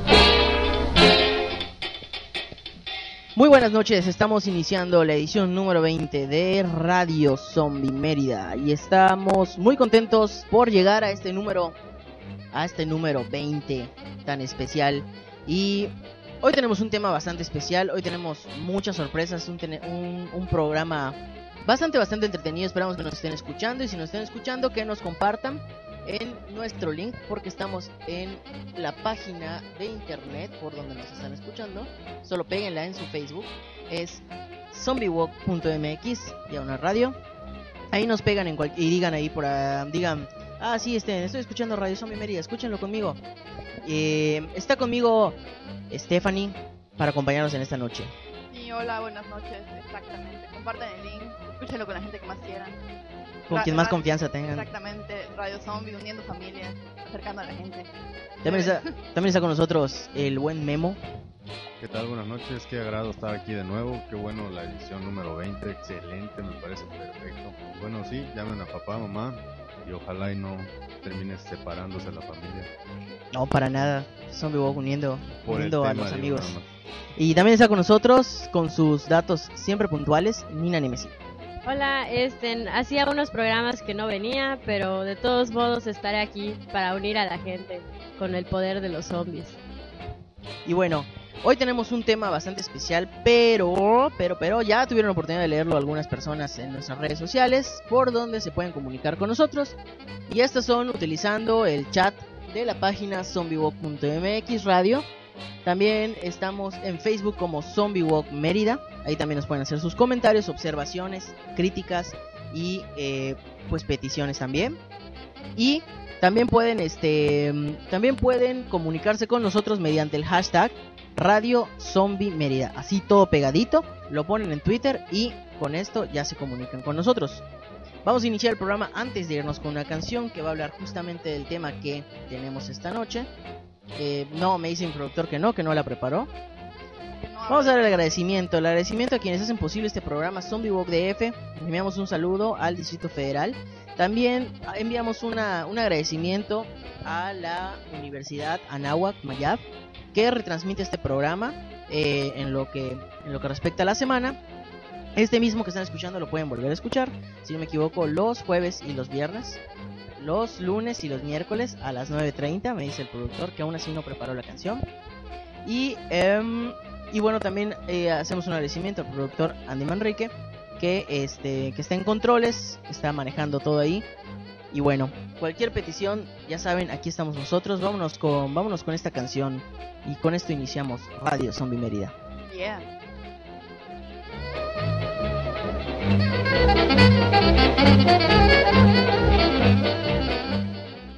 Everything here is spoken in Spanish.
Muy buenas noches, estamos iniciando la edición número 20 de Radio Zombie Mérida y estamos muy contentos por llegar a este número a este número 20 tan especial y hoy tenemos un tema bastante especial, hoy tenemos muchas sorpresas, un, un programa bastante bastante entretenido, esperamos que nos estén escuchando y si nos estén escuchando que nos compartan en nuestro link porque estamos en la página de internet por donde nos están escuchando solo péguenla en su Facebook, es zombiewalk.mx, ya una radio. Ahí nos pegan en cual- y digan ahí por ah, digan, ah sí, este, estoy escuchando Radio Zombie Mérida, escúchenlo conmigo. Eh, está conmigo Stephanie para acompañarnos en esta noche. Hola, buenas noches, exactamente. Compartan el link, escúchenlo con la gente que más quieran. Con quien más confianza tengan. Exactamente, Radio Zombie, uniendo familias, acercando a la gente. También está, también está con nosotros el buen Memo. ¿Qué tal? Buenas noches, qué agrado estar aquí de nuevo, qué bueno la edición número 20, excelente, me parece perfecto. Bueno, sí, llamen a papá, mamá y ojalá y no termine separándose la familia. No, para nada. Zombie Walk uniendo, Por uniendo a los amigos. Y también está con nosotros, con sus datos siempre puntuales, Nina Nemesi. Hola, este, hacía unos programas que no venía, pero de todos modos estaré aquí para unir a la gente con el poder de los zombies. Y bueno, hoy tenemos un tema bastante especial, pero, pero, pero ya tuvieron la oportunidad de leerlo algunas personas en nuestras redes sociales, por donde se pueden comunicar con nosotros. Y estas son utilizando el chat de la página zombiewalk.mx radio. También estamos en Facebook como Zombie Walk Mérida. Ahí también nos pueden hacer sus comentarios, observaciones, críticas y eh, pues peticiones también. Y también pueden este también pueden comunicarse con nosotros mediante el hashtag Radio. Así todo pegadito, lo ponen en Twitter y con esto ya se comunican con nosotros. Vamos a iniciar el programa antes de irnos con una canción que va a hablar justamente del tema que tenemos esta noche. No, me dice mi productor que no, que no la preparó. Vamos a dar el agradecimiento, el agradecimiento a quienes hacen posible este programa Zombie Walk DF. Enviamos un saludo al Distrito Federal. También enviamos una, un agradecimiento a la Universidad Anáhuac Mayab que retransmite este programa eh, en, lo que, en lo que respecta a la semana. Este mismo que están escuchando lo pueden volver a escuchar, si no me equivoco, los jueves y los viernes. Los lunes y los miércoles a las 9.30, me dice el productor, que aún así no preparó la canción. Y, em, y bueno, también eh, hacemos un agradecimiento al productor Andy Manrique, que, este, que está en controles, que está manejando todo ahí. Y bueno, cualquier petición, ya saben, aquí estamos nosotros. Vámonos con, vámonos con esta canción. Y con esto iniciamos Radio Zombie Mérida. Yeah.